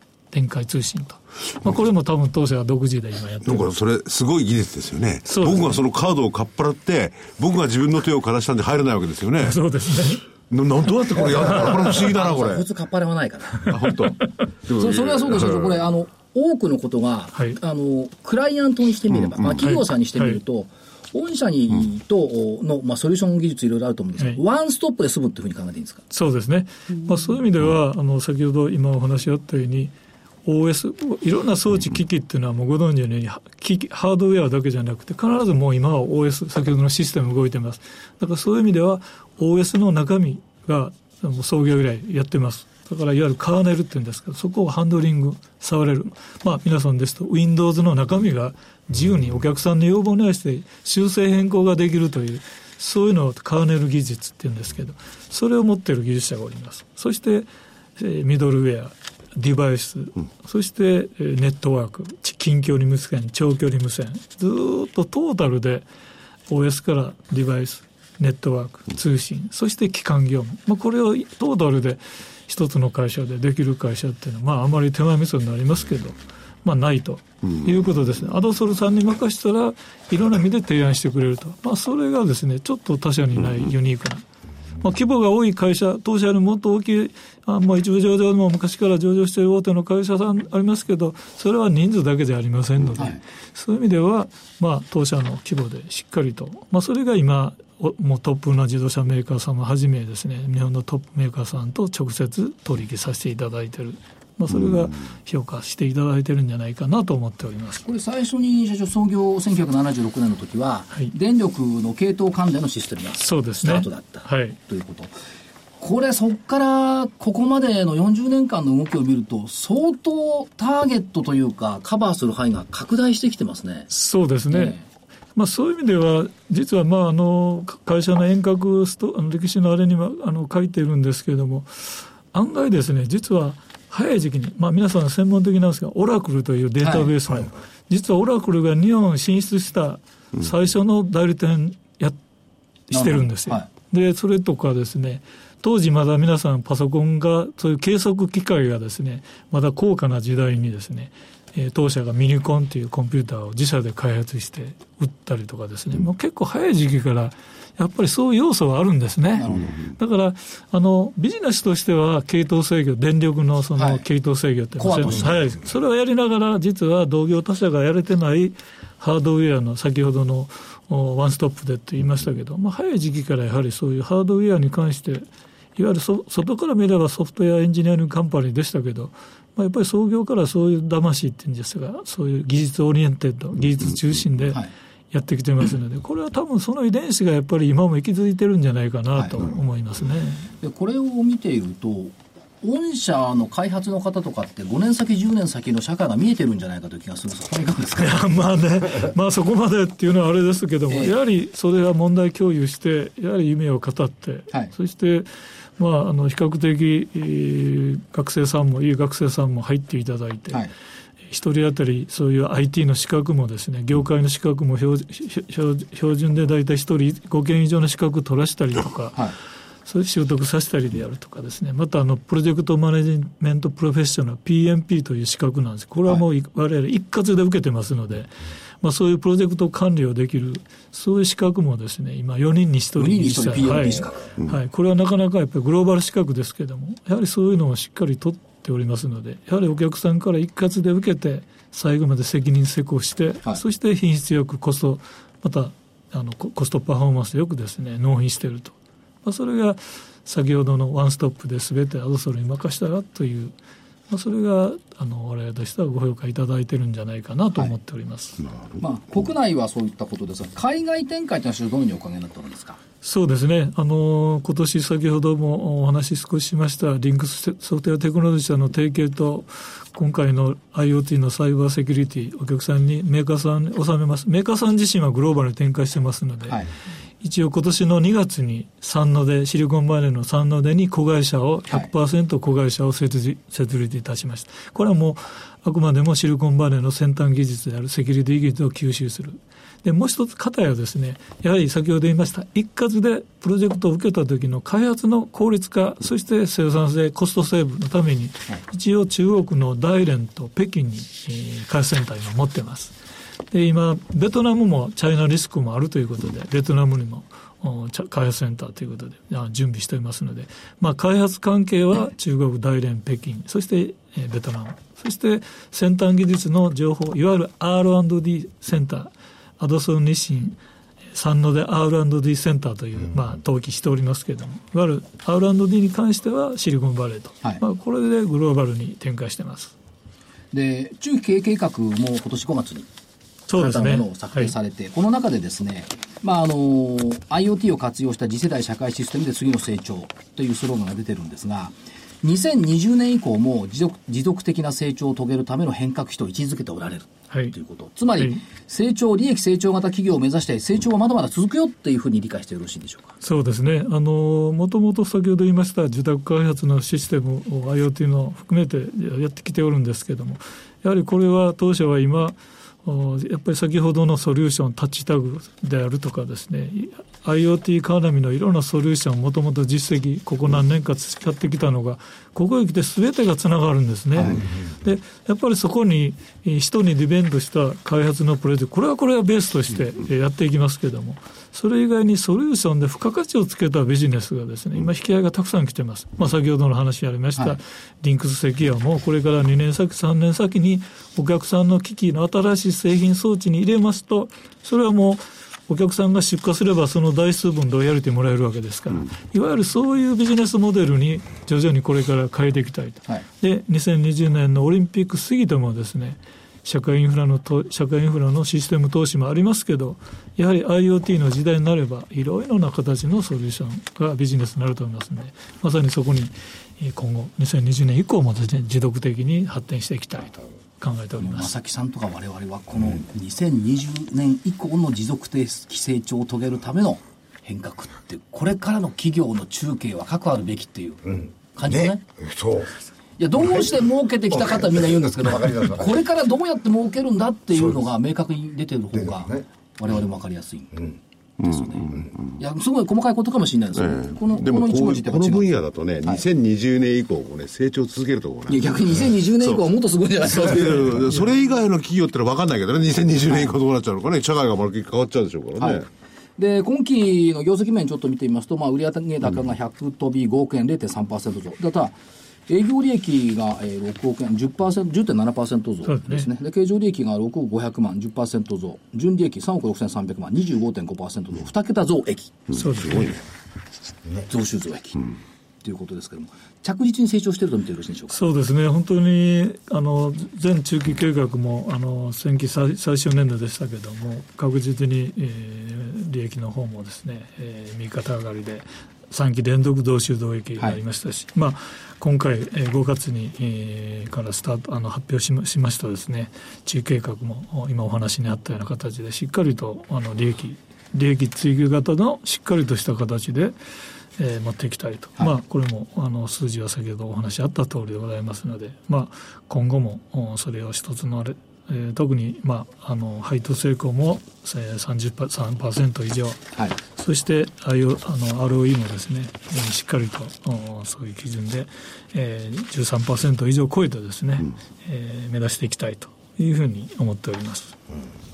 展開通信と。まあ、これも多分当社は独自で今やってる。だからそれすごい技術ですよね。ね僕がそのカードをかっぱらって、僕が自分の手をかざしたんで入れないわけですよね。そうですね。などうやってこれやるのか これ不思議だな、これ。普通かっぱれはないから。あ、本当。そそれはそうでしょうこれ、あの、多くのことが、はい、あの、クライアントにしてみれば、うんまあ、企業さんにしてみると、はい御社にとの、まあ、ソリューション技術いろいろあると思うんですけど、はい、ワンストップで済むっていうふうに考えていいんですか？そうですね、まあ、そういう意味ではあの先ほど今お話あったように OS、いろんな装置、機器っていうのはもうご存知のように、機器、ハードウェアだけじゃなくて、必ずもう今は OS、先ほどのシステム動いてます。だからそういう意味では、OS の中身が創業以来やってます。だからいわゆるカーネルっていうんですけど、そこをハンドリング触れる。まあ皆さんですと、Windows の中身が自由にお客さんの要望に合わせて修正変更ができるという、そういうのをカーネル技術っていうんですけど、それを持っている技術者がおります。そして、ミドルウェア、デバイス、うん、そしてネットワーク、近距離無線、長距離無線、ずっとトータルで OS からデバイス、ネットワーク、通信、そして基幹業務、まあ、これをトータルで一つの会社でできる会社っていうのは、まあ、あまり手前味噌になりますけど、まあ、ないということですね、うん、アドソルさんに任せたら、いろんな意味で提案してくれると、まあ、それがですね、ちょっと他社にないユニークな。まあ、規模が多い会社、当社よりもっと大きい、あまあ、一部上場も昔から上場している大手の会社さんありますけど、それは人数だけじゃありませんので、はい、そういう意味では、まあ、当社の規模でしっかりと、まあ、それが今、もうトップの自動車メーカーさんをはじめですね、日本のトップメーカーさんと直接取引させていただいている。まあ、それが評価していただいてるんじゃないかなと思っております。これ、最初に社長、創業1976年の時は、はい、電力の系統関連のシステムがスタートだった、ねはい、ということ。これ、そこからここまでの40年間の動きを見ると、相当ターゲットというか、カバーする範囲が拡大してきてますね。そうですね、ねまあ、そういう意味では、実はまああの会社の遠隔ストあの歴史のあれにはあの書いてるんですけれども、案外ですね、実は早い時期に、まあ、皆さん専門的なんですが、オラクルというデータベースも、はい。はい、実はオラクルが日本進出した最初の代理店や、してるんですよ。はい、で、それとかですね、当時まだ皆さんパソコンが、そういう計測機械がですね、まだ高価な時代にですね、えー、当社がミニコンというコンピューターを自社で開発して売ったりとかですね、もう結構早い時期からやっぱりそういう要素はあるんですね。だから、あの、ビジネスとしては、系統制御、電力のその系統制御って、はい、はい、それをやりながら、実は同業他社がやれてないハードウェアの先ほどのワンストップでって言いましたけど、まあ、早い時期からやはりそういうハードウェアに関して、いわゆるそ外から見ればソフトウェアエンジニアリングカンパニーでしたけど、まあ、やっぱり創業からそういう魂っていうんですが、そういう技術オリエンテッド、技術中心で、はいやってきてますので、これは多分その遺伝子がやっぱり今も息づいてるんじゃないかなと思いますね。でこれを見ていると御社の開発の方とかって5年先10年先の社会が見えてるんじゃないかという気がするんですがですかいやまあね まあそこまでっていうのはあれですけども、え。やはりそれは問題共有してやはり夢を語って、はい、そしてまあ、あの比較的、えー、学生さんもいい学生さんも入っていただいて、はい1人当たりそういう IT の資格もですね業界の資格も標準で大体1人5件以上の資格取らしたりとか、はい、それ習得させたりでやるとかですね。またあのプロジェクトマネジメントプロフェッショナル PMP という資格なんです。これはもう、はい、我々一括で受けてますので、まあ、そういうプロジェクト管理をできるそういう資格もですね今4人に1人にしたはい、はい、これはなかなかやっぱりグローバル資格ですけどもやはりそういうのをしっかり取っておりますのでやはりお客さんから一括で受けて最後まで責任施行して、はい、そして品質よくコストまたあのコストパフォーマンスよくですね納品していると、まあ、それが先ほどのワンストップで全てアドソルに任したらというまあ、それがあの我々としてはご評価いただいてるんじゃないかなと思っております、はい、まあ、国内はそういったことですが海外展開というのはどのようにお考えになっておるんですか？そうですね、あの今年先ほどもお話少ししました、リンクスソフトウェアテクノロジー社の提携と、今回の IoT のサイバーセキュリティ、お客さんにメーカーさんに納めます、メーカーさん自身はグローバルに展開してますので、はい、一応今年の2月に三ノ出、シリコンバレーの三ノ出に子会社を、100%子会社を設立設立いたしました。これはもう、あくまでもシリコンバレーの先端技術であるセキュリティ技術を吸収する。で、もう一つ、方やですね、やはり先ほど言いました、一括でプロジェクトを受けた時の開発の効率化、そして生産性、コストセーブのために、一応中国の大連と北京に、えー、開発センター今持ってます。で今、ベトナムもチャイナリスクもあるということで、ベトナムにも開発センターということで準備しておりますので、まあ、開発関係は中国、大連、北京、そしてベトナム、そして先端技術の情報、いわゆる R&D センター、アドソン日清、三野で R&D センターという、まあ、登記しておりますけれども、いわゆる R&D に関してはシリコンバレーと、はい、まあ、これでグローバルに展開してます。で中期経営計画も今年5月にそうですね。ものを策定されて、はい、この中でですね、まあ、あの、IoT を活用した次世代社会システムで次の成長というスローガンが出てるんですが、2020年以降も持続持続的な成長を遂げるための変革期と位置づけておられる。はい、ということ。つまり、はい、成長、利益成長型企業を目指して、成長はまだまだ続くよっていうふうに理解してよろしいでしょうか？そうですね。あの、もともと先ほど言いました受託開発のシステムを IoT の含めてやってきておるんですけれども、やはりこれは当社は今、やっぱり先ほどのソリューションタッチタグであるとかですね IoT 絡みのいろんなソリューションもともと実績ここ何年か使ってきたのがここへ来て全てがつながるんですね、はい、でやっぱりそこに人にディベントした開発のプロジェクトこれはこれはベースとしてやっていきますけれどもそれ以外にソリューションで付加価値をつけたビジネスがですね今引き合いがたくさん来てます、まあ、先ほどの話ありました、はい、リンクス石油もこれから2年先3年先にお客さんの機器の新しい製品装置に入れますとそれはもうお客さんが出荷すればその台数分ロイヤリティもらえるわけですから、うん、いわゆるそういうビジネスモデルに徐々にこれから変えていきたいと、はい、で2020年のオリンピック過ぎてもですね社会インフラの社会インフラのシステム投資もありますけどやはり IoT の時代になればいろいろな形のソリューションがビジネスになると思いますのでまさにそこに今後2020年以降もですね持続的に発展していきたいと考えております。正木さんとか我々はこの2020年以降の持続的成長を遂げるための変革ってこれからの企業の中継は各あるべきっていう感じですね。うん、ね。そう。いやどうして儲けてきた方はみんな言うんですけどこれからどうやって儲けるんだっていうのが明確に出てる方が我々も分かりやすい。うんですよね、いやすごい細かいことかもしれないですけど、え。ー、このでもこのこの分野だとね、はい、2020年以降もね成長続けるところいや逆に2020年以降はもっとすごいんじゃないですか。それ以外の企業ってのは分かんないけどね2020年以降どうなっちゃうのかね。社会がまるっきり変わっちゃうでしょうからね、はい。で今期の業績面ちょっと見てみますと、まあ、売上高が100飛び5億円0.3%増、だた営業利益が6億円、10%、10.7%増ですね。で、経常利益が6億500万、10%増。純利益3億6300万、25.5%増。2桁増益。そうですね。増収増益。うんということですけれども、着実に成長していると見てよろしいでしょうか？そうですね、本当にあの全中期計画もあの先期最最終年度でしたけれども、確実に、えー、利益の方もですね、えー、右肩上がりで、3期連続同州同益になりましたし、はい、まあ、今回、えー、5月に、えー、からスタートあの発表しましましたですね。中計画も今お話にあったような形でしっかりとあの利益利益追求型のしっかりとした形で、えー、持っていきたいと、はい、まあ、これもあの数字は先ほどお話あった通りでございますので、まあ、今後もそれを一つのあれえー、特に、まあ、あの配当成功も、えー、33%以上、はい、そして IO あの ROE もですね、えー、しっかりとそういう基準で、えー、13%以上超えてですね、うん、えー、目指していきたいというふうに思っております。うん